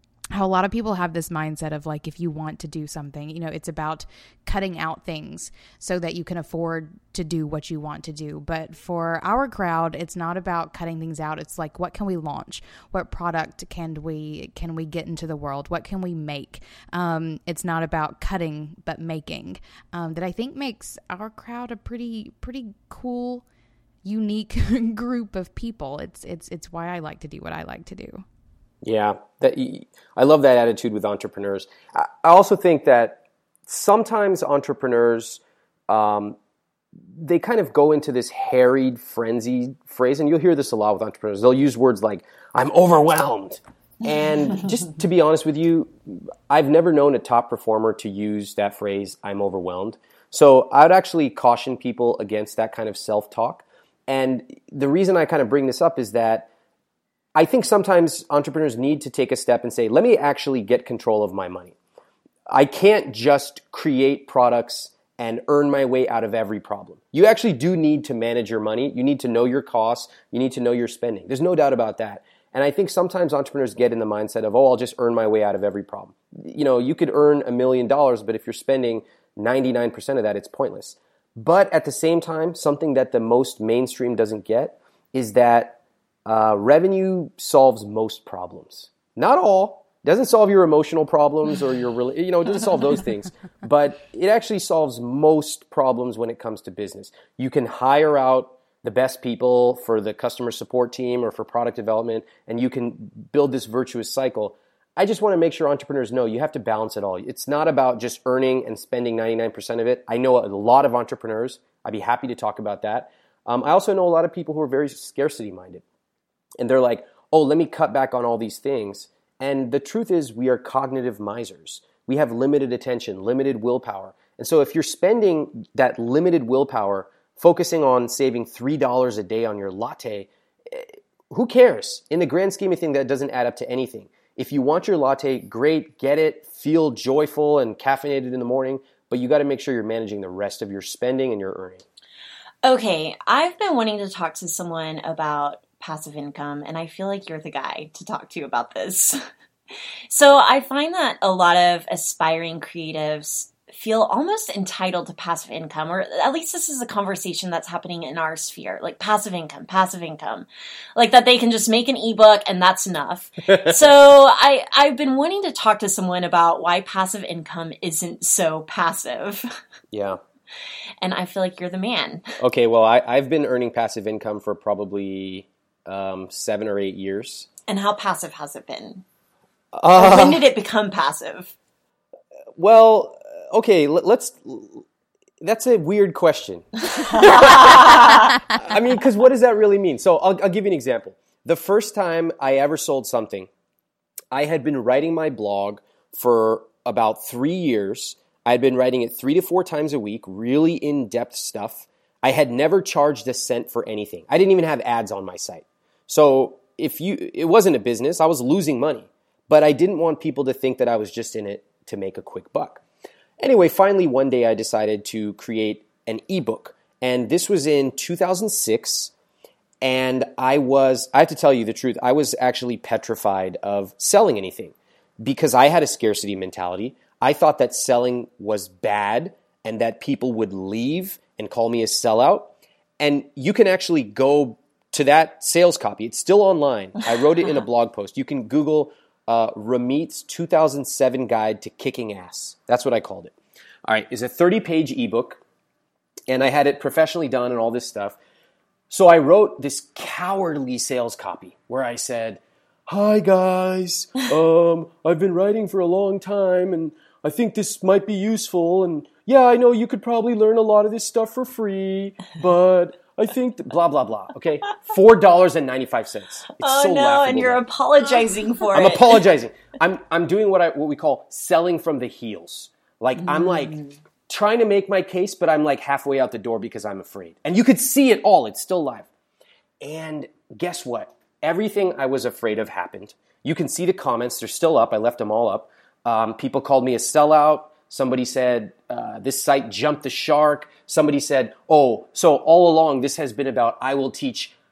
how a lot of people have this mindset of like if you want to do something you know it's about cutting out things so that you can afford to do what you want to do. But for our crowd it's not about cutting things out. It's like what can we launch? What product can we can we get into the world? What can we make? Um, it's not about cutting but making um, that i think makes our crowd a pretty pretty cool unique group of people. It's it's it's why I like to do what I like to do. Yeah, that I love that attitude with entrepreneurs. I also think that sometimes entrepreneurs um, they kind of go into this harried, frenzied phrase, and you'll hear this a lot with entrepreneurs. They'll use words like "I'm overwhelmed," and just to be honest with you, I've never known a top performer to use that phrase "I'm overwhelmed." So I would actually caution people against that kind of self-talk and the reason I kind of bring this up is that I think sometimes entrepreneurs need to take a step and say, let me actually get control of my money. I can't just create products and earn my way out of every problem. You actually do need to manage your money. You need to know your costs. You need to know your spending. There's no doubt about that. And I think sometimes entrepreneurs get in the mindset of, oh, I'll just earn my way out of every problem. you know, you could earn a million dollars, but if you're spending 99% of that, it's pointless. But at the same time, something that the most mainstream doesn't get is that uh, revenue solves most problems. Not all. Doesn't solve your emotional problems or your, you know, it doesn't solve those things. But it actually solves most problems when it comes to business. You can hire out the best people for the customer support team or for product development, and you can build this virtuous cycle. I just want to make sure entrepreneurs know you have to balance it all. It's not about just earning and spending 99% of it. I know a lot of entrepreneurs. I'd be happy to talk about that. Um, I also know a lot of people who are very scarcity minded. And they're like, oh, let me cut back on all these things. And the truth is, we are cognitive misers. We have limited attention, limited willpower. And so if you're spending that limited willpower focusing on saving $3 a day on your latte, eh, who cares? In the grand scheme of things, that doesn't add up to anything. If you want your latte, great, get it, feel joyful and caffeinated in the morning, but you got to make sure you're managing the rest of your spending and your earning. Okay, I've been wanting to talk to someone about passive income, and I feel like you're the guy to talk to about this. so I find that a lot of aspiring creatives feel almost entitled to passive income, or at least this is a conversation that's happening in our sphere like passive income, passive income. Like that they can just make an ebook and that's enough. so I, I've been wanting to talk to someone about why passive income isn't so passive. Yeah. And I feel like you're the man. Okay, well, I, I've been earning passive income for probably um, seven or eight years. And how passive has it been? Uh, when did it become passive? Well, okay, let's. That's a weird question. I mean, because what does that really mean? So I'll, I'll give you an example. The first time I ever sold something, I had been writing my blog for about three years. I had been writing it three to four times a week, really in depth stuff. I had never charged a cent for anything. I didn't even have ads on my site. So if you, it wasn't a business. I was losing money, but I didn't want people to think that I was just in it to make a quick buck. Anyway, finally, one day I decided to create an ebook. And this was in 2006. And I was, I have to tell you the truth, I was actually petrified of selling anything because I had a scarcity mentality. I thought that selling was bad and that people would leave and call me a sellout. And you can actually go to that sales copy. It's still online. I wrote it in a blog post. You can Google uh, Ramit's 2007 Guide to Kicking Ass. That's what I called it. All right, it's a 30 page ebook, and I had it professionally done and all this stuff. So I wrote this cowardly sales copy where I said, Hi guys, um, I've been writing for a long time and I think this might be useful. And yeah, I know you could probably learn a lot of this stuff for free, but I think that, blah blah blah. Okay, four dollars and ninety five cents. Oh so no, and you're now. apologizing for I'm it. I'm apologizing. I'm I'm doing what I what we call selling from the heels. Like mm. I'm like trying to make my case, but I'm like halfway out the door because I'm afraid. And you could see it all. It's still live. And guess what? Everything I was afraid of happened. You can see the comments. They're still up. I left them all up. Um, people called me a sellout. Somebody said, uh, this site jumped the shark. Somebody said, oh, so all along this has been about I will teach